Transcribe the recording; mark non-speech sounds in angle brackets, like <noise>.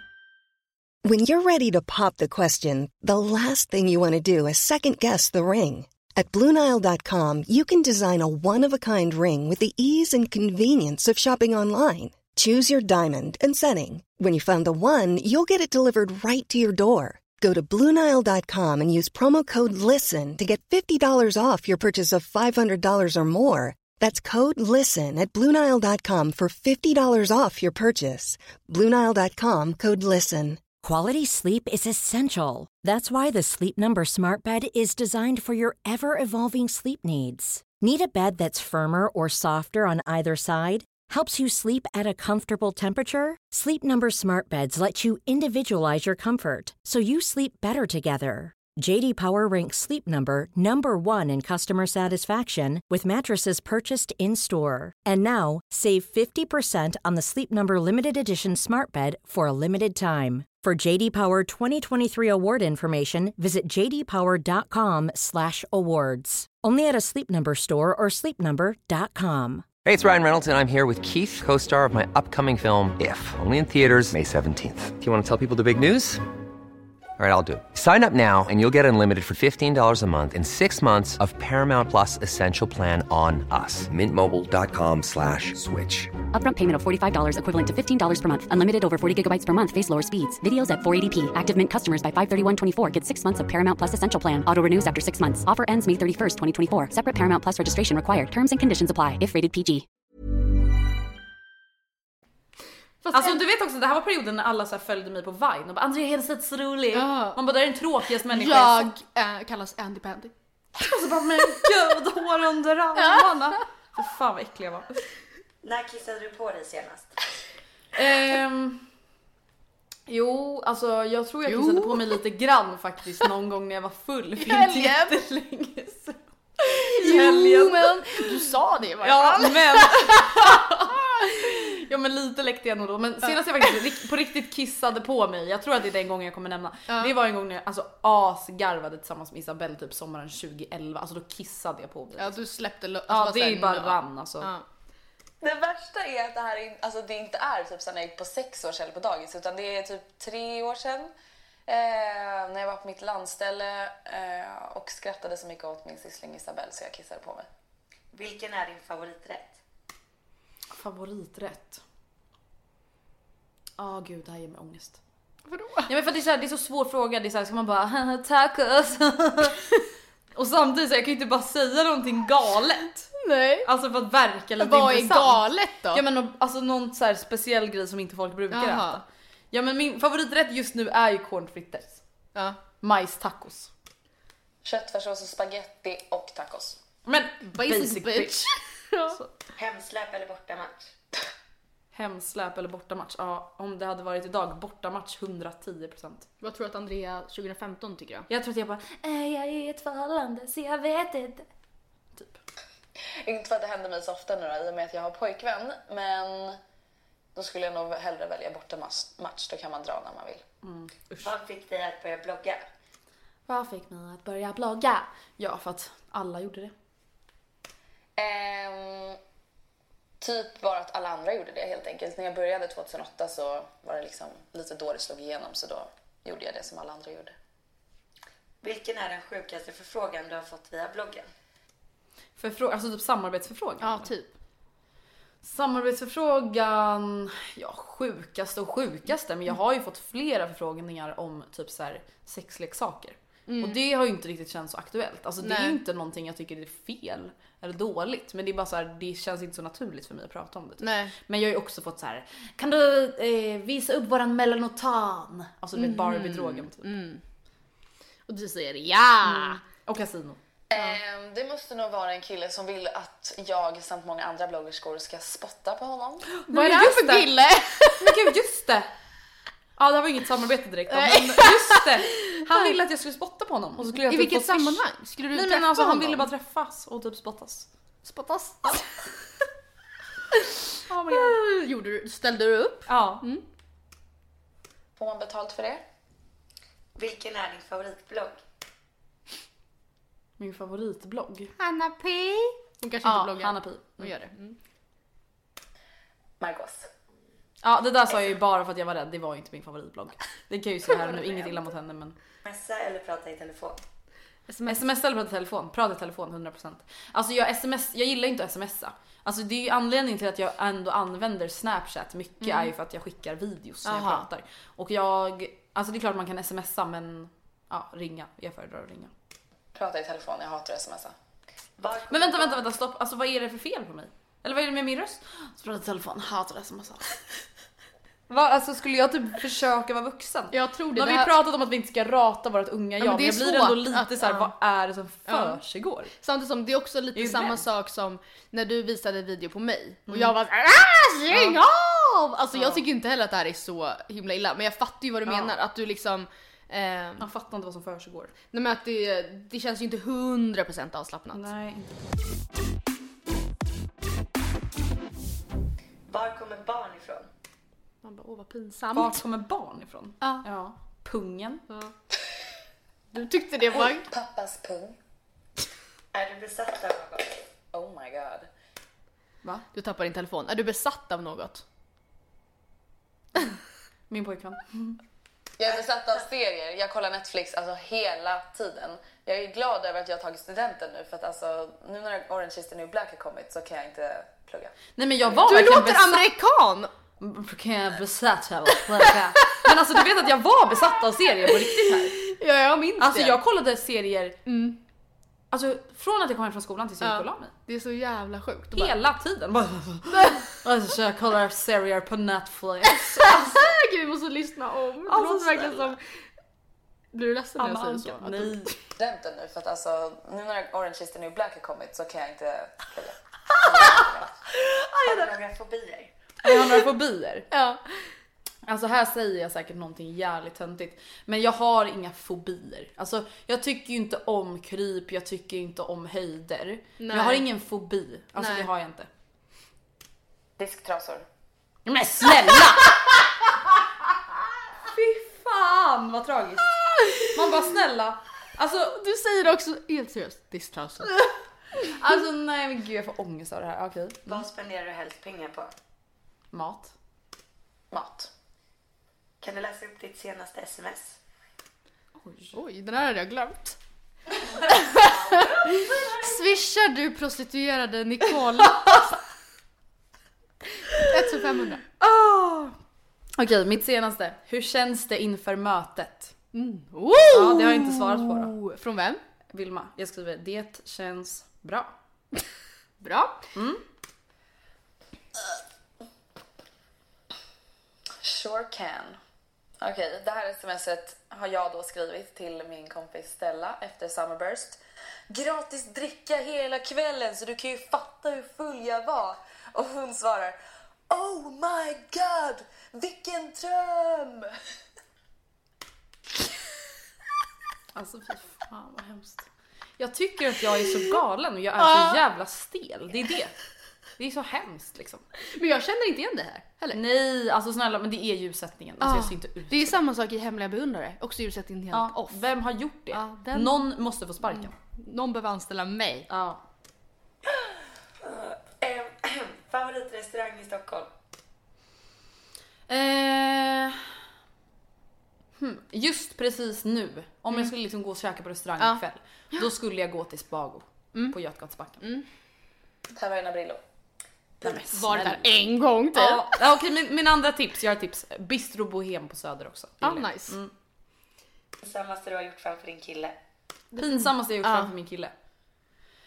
When you're ready to pop the question, the last thing you want to do is second guess the ring. At Bluenile.com, you can design a one of a kind ring with the ease and convenience of shopping online. Choose your diamond and setting. When you find the one, you'll get it delivered right to your door. Go to Bluenile.com and use promo code LISTEN to get $50 off your purchase of $500 or more. That's code LISTEN at Bluenile.com for $50 off your purchase. Bluenile.com code LISTEN. Quality sleep is essential. That's why the Sleep Number Smart Bed is designed for your ever evolving sleep needs. Need a bed that's firmer or softer on either side? Helps you sleep at a comfortable temperature? Sleep Number Smart Beds let you individualize your comfort so you sleep better together. JD Power ranks Sleep Number number 1 in customer satisfaction with mattresses purchased in-store. And now, save 50% on the Sleep Number limited edition Smart Bed for a limited time. For JD Power 2023 award information, visit jdpower.com/awards. Only at a Sleep Number store or sleepnumber.com. Hey, it's Ryan Reynolds, and I'm here with Keith, co star of my upcoming film, If, only in theaters, May 17th. Do you want to tell people the big news? All right, I'll do it. Sign up now and you'll get unlimited for $15 a month in six months of Paramount Plus Essential Plan on us. Mintmobile.com slash switch. Upfront payment of $45 equivalent to $15 per month. Unlimited over 40 gigabytes per month. Face lower speeds. Videos at 480p. Active Mint customers by 531.24 get six months of Paramount Plus Essential Plan. Auto renews after six months. Offer ends May 31st, 2024. Separate Paramount Plus registration required. Terms and conditions apply if rated PG. Fast Alltså du vet också det här var perioden när alla så här följde mig på Vine och bara Andrea Hedenstedt så rolig. Ja. Man bara det är den tråkigaste människan jag sett." eh, kallas Andy Pandy. Och så bara men <laughs> gud hår under armarna. Fy fan vad äcklig jag var. När kissade du på dig senast? Ehm, jo alltså jag tror jag Jo. kissade på mig lite grann faktiskt någon gång när jag var full. För inte helgen. jättelänge sedan. I helgen. men du sa det i varje Ja fall. men. <laughs> ja men lite läckte jag nog då men senast jag faktiskt rik- på riktigt kissade på mig, jag tror att det är den gången jag kommer nämna. Det var en gång när jag alltså asgarvade tillsammans med Isabelle typ sommaren 2011, alltså då kissade jag på mig. Ja, du släppte lo- alltså, Ja bara det såhär, är bara nu. rann alltså. Ja. Det värsta är att det här är, alltså det inte är typ sen jag gick på sex år eller på dagis utan det är typ tre år sedan. Eh, när jag var på mitt landställe eh, och skrattade så mycket åt min syssling Isabelle så jag kissade på mig. Vilken är din favoriträtt? Favoriträtt? Ja gud det här ger mig ångest. Vadå? Nej men för att det är, så här, det är så svår fråga, det är så här, ska man bara "Haha, tacos? <laughs> Och samtidigt så här, jag kan ju inte bara säga någonting galet. Nej. Alltså för att verka lite Vad är intressant. galet då? Ja men nå- alltså någon så här speciell grej som inte folk brukar Jaha. äta. Ja men min favoriträtt just nu är ju cornfritters. Ja. Majstacos. Köttfärssås och spaghetti och tacos. Men Basic bitch. Så. Hemsläpp eller bortamatch? Hemsläp eller bortamatch? Ja, om det hade varit idag, bortamatch 110%. Vad tror du att Andrea 2015 tycker då? Jag tror att jag bara, "Äh, jag är i ett förhållande så jag vet inte. Typ. Inte för att det händer mig så ofta nu då, i och med att jag har pojkvän. Men då skulle jag nog hellre välja bortamatch. Då kan man dra när man vill. Vad fick dig att börja blogga? Vad fick mig att börja blogga? Ja, för att alla gjorde det. Ehm, typ bara att alla andra gjorde det helt enkelt. När jag började 2008 så var det liksom lite då det slog igenom. Så då gjorde jag det som alla andra gjorde. Vilken är den sjukaste förfrågan du har fått via bloggen? Förfrå- alltså typ samarbetsförfrågan. Ja, typ. Samarbetsförfrågan, ja sjukaste och sjukaste men jag har ju fått flera förfrågningar om typ så här sexleksaker. Och det har ju inte riktigt känts så aktuellt. Alltså det är ju Nej. inte någonting jag tycker är fel eller dåligt men det är bara så här, det känns inte så naturligt för mig att prata om det. typ. Nej. Men jag har ju också fått så här, kan du eh, visa upp våran melanotan? Alltså du vet Barbie-drogen typ. Och du säger ja! Och kasino. Ehm, det måste nog vara en kille som vill att jag samt många andra bloggerskor ska spotta på honom. Vad är det här för <laughs> kille? Men gud, just det! Ja det här var inget samarbete direkt då, men just det! Han ville att jag skulle spotta på honom och så skulle jag I typ vilket få swish. sammanhang? Skulle du Nej men träffa alltså han honom? ville bara träffas och typ spottas. Spottas. <laughs> <laughs> Oh my God. Gjorde du, ställde du upp? Ja. Mm. Får man betalt för det? Vilken är din favoritblogg? Min favoritblogg. Hanna P. Hon kanske inte Ja, bloggar. Hanna Pi. Hon gör det. Mm. Margos. Ja det där sa jag ju bara för att jag var rädd, det var ju inte min favoritblogg. Det kan jag ju säga här nu, inget illa mot henne men. Messa eller prata i telefon? Sms eller prata i telefon? Prata i telefon 100%. Alltså jag, sms, jag gillar ju inte att smsa. Alltså det är ju anledningen till att jag ändå använder snapchat mycket är ju för att jag skickar videos när jag Mm. Aha. pratar. Och jag, alltså det är klart man kan smsa men ja, ringa. Jag föredrar att ringa. Prata i telefon, jag hatar att smsa. Var Men vänta, vänta, vänta, stopp. Alltså vad är det för fel på mig? Eller vad är det med min röst? Så pratar jag i telefon, hatar sms. Va, alltså skulle jag typ försöka vara vuxen? Jag tror det. Nu har Det vi här- pratat om att vi inte ska rata vårt unga jag, men men, det är jag blir svårt ändå lite att- så här, ja. vad är det som Ja. försiggår? Samtidigt som det är Mm. också lite Är du samma rädd? sak som när du visade en video på mig och jag var såhär "Ah, stäng av! Alltså jag tycker inte heller att det här är så himla illa men jag fattar ju vad du Ja. menar att du liksom ehm, Jag fattar inte vad som försiggår. Nej men att det, det känns ju inte 100% avslappnat. Nej, Var kommer barn ifrån? Man bara åh vad pinsamt. Var kommer barn ifrån? Ja. Ja. Pungen. Du tyckte det var... Pappas pung. Är du besatt av något? Oh my god. Va? Du tappar din telefon. Är du besatt av något? Min pojkvän. Mm. Jag är besatt av serier. Jag kollar Netflix alltså hela tiden. Jag är glad över att jag har tagit studenten nu för att alltså, nu när Orange is the new black har kommit så kan jag inte plugga. Nej men jag var Du verkligen låter amerikan! besatt. Kan jag besatt av Men alltså du vet att jag var besatt av serier på riktigt här. Ja jag minns Alltså det. Mm. jag kollade serier Alltså från att jag kom hem från skolan tills jag gick och la mig. Det är så jävla sjukt. Och <laughs> bara, Hela tiden. Bara- alltså jag kollar serier på <laughs> Netflix. Gud vi måste lyssna om. Det Alltså, låter verkligen snälla. som... Blir du ledsen när jag säger så? Anka, Att- Nej. Studenten nu för att alltså, nu när Orange is the new black har kommit så kan jag inte plugga. Har du några fobier? Jag har några fobier. Ja. Alltså här säger jag säkert någonting jävligt töntigt. Men jag har inga fobier. Alltså jag tycker ju inte om kryp, jag tycker inte om höjder. Men jag har ingen fobi. Alltså Nej. det har jag inte. Disktrasor. Men snälla! <laughs> Fy fan vad tragiskt. Man bara snälla. Alltså, Du säger det också helt seriöst. Distrausen. <laughs> alltså nej men gud jag får ångest av det här. Okej. Vad spenderar du helst pengar på? Mat. Mat. Kan du läsa upp ditt senaste sms? Oj, den här hade <laughs> jag glömt. Swishar du <laughs> prostituerade Nicole? 1500. Okej mitt senaste. Hur känns det inför mötet? Oh! Ja det har jag inte svarat på då. Från vem? Vilma, jag skriver det känns bra. Bra. Mm. Sure can. Okej, det här smset har jag då skrivit till min kompis Stella efter Summerburst. Gratis dricka hela kvällen så du kan ju fatta hur full jag var. Och hon svarar Oh my god! Vilken dröm! Alltså fy fan vad hemskt. Jag tycker att jag är så galen och jag är så jävla stel. Det är det. Det är så hemskt liksom. Men jag känner inte igen det här heller. Nej, alltså snälla men det är ljussättningen. Alltså, jag ser inte ut. Det är samma sak i Hemliga beundrare, också ljussättningen helt Ja, off. Ah, vem har gjort det? Ja, den- Någon måste få sparken. Någon behöver anställa mig. Ja. Eh, <clears throat> favoritrestaurang i Stockholm? Eh, hmm, just precis nu, om jag skulle liksom gå och käka på restaurang Mm. Ja. Mm. ikväll, då skulle jag gå till Spago på Götgatsbacken. Taverna Brillo. Var det där en gång typ. Ja, ja, okej, min, min andra tips, jag har tips. Bistro Bohem på Söder också. Det Ja, gillar jag. nice. Pinsammaste du har gjort framför din kille? Pinsammaste jag gjort Ja. framför min kille.